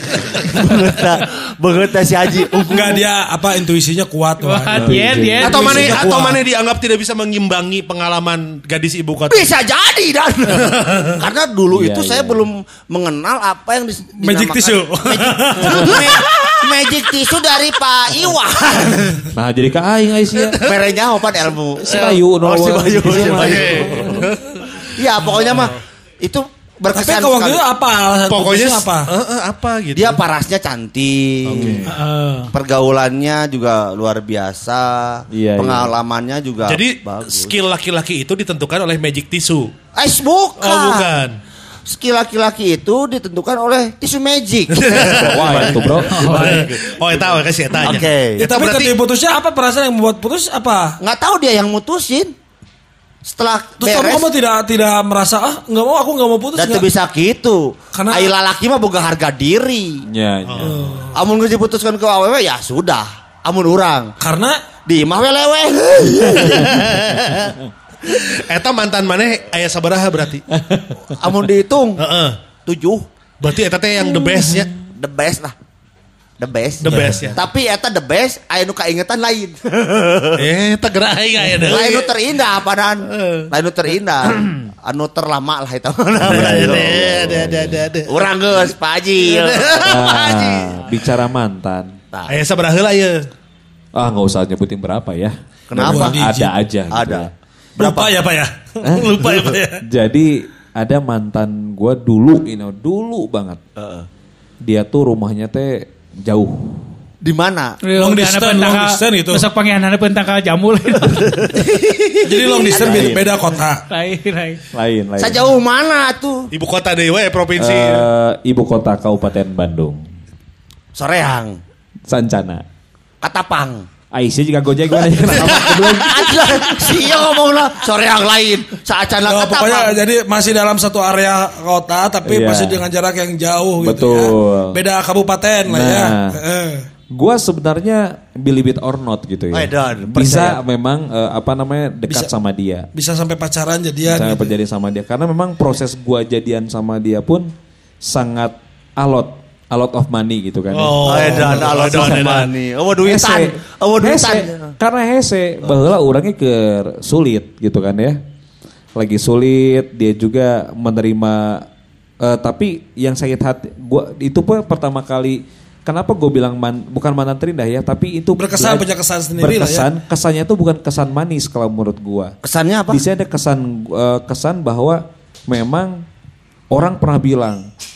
Banget si Haji. Enggak dia apa intuisinya kuat Wah, wah. dia, dia. Atau mana atau mana dianggap tidak bisa mengimbangi pengalaman gadis ibu kota. Bisa jadi dan karena dulu Iya, itu iya. saya belum mengenal apa yang dis- Magic tissue. Magic, Ma- magic tissue dari Pak Iwan. Nah, jadi ka aing Aisyah. Merenya apa ilmu? Si Bayu, Oh, si no, Bayu, si si Bayu. Iya, pokoknya mah itu Tapi berkesan kalau waktu sekali. itu apa alasan Pokoknya apa? Eh, eh, apa gitu. Dia parasnya cantik. Heeh. Pergaulannya juga luar biasa. Iya, iya. Pengalamannya juga Jadi bagus. skill laki-laki itu ditentukan oleh magic tissue. Eh, bukan. Oh bukan. Skill laki-laki itu ditentukan oleh tisu magic. Wah itu bro. Oh, itu kasih eta aja. Oke. Ya, tapi berarti- putusnya apa perasaan yang membuat putus apa? Nggak tahu dia yang mutusin. Setelah Terus kamu, beres, kamu tidak tidak merasa ah nggak mau aku nggak mau putus dan nggak? bisa gitu. Karena- Ayo lalaki mah boga harga diri. Ya, ya. Amun geus diputuskan ke awewe ya sudah. Amun urang Karena di mah we lewe. Eta mantan maneh aya sabaraha berarti? Amun dihitung Heeh. tujuh Berarti eta teh yang the best ya. the best lah. The best. The best ya. Tapi eta the best aya nu kaingetan lain. Eh, eta gerah aing aya deui. lain nu terindah padan. Lain nu terindah. anu terlama lah eta. Urang geus Pak Haji. Nah, bicara mantan. Aya sabaraha heula ieu? Ah nggak usah nyebutin berapa ya. Kenapa? Ada aja. gitu Ada. ya. lupa ya pak ya. lupa ya pak ya. Jadi ada mantan gue dulu, you know, dulu banget. Dia tuh rumahnya teh jauh. Di mana? Long Long distance, long distance itu. Besok panggilan anak pentang jamul. Jadi long distance beda, beda kota. Lain, lain. Lain, lain. Sejauh mana tuh? Ibu kota deui we provinsi. Eh, ibu kota Kabupaten Bandung, Soreang, Sancana. Katapang. Aisyah juga gojek gimana? Kenapa belum? Aja, sia ngomong lah. Soreang lain. Saacana Nah, pokoknya Katapang. jadi masih dalam satu area kota tapi Iya. masih dengan jarak yang jauh gitu Betul. ya. Beda kabupaten lah ya. Nah. Heeh. Gua sebenarnya believe it or not gitu ya. Edan, Bisa percaya. memang eh, apa namanya dekat Bisa. sama dia. Bisa sampai pacaran jadian. Sampai gitu. terjadi sama dia karena memang proses gua jadian sama dia pun sangat alot a lot of money gitu kan. ya. Oh, Edan, alot edan, edan. money. Oh, duitan. Hese. Oh, duitan. Hese. Karena hese bahwa orangnya ke sulit gitu kan ya. Lagi sulit, dia juga menerima eh, tapi yang sakit hati gua itu pun pertama kali kenapa gue bilang man- bukan mantan terindah ya, tapi itu Berkesan, punya kesan sendiri lah ya. berkesan, kesannya itu bukan kesan manis kalau menurut gua. Kesannya apa? Di sini ada kesan eh, kesan bahwa memang orang pernah bilang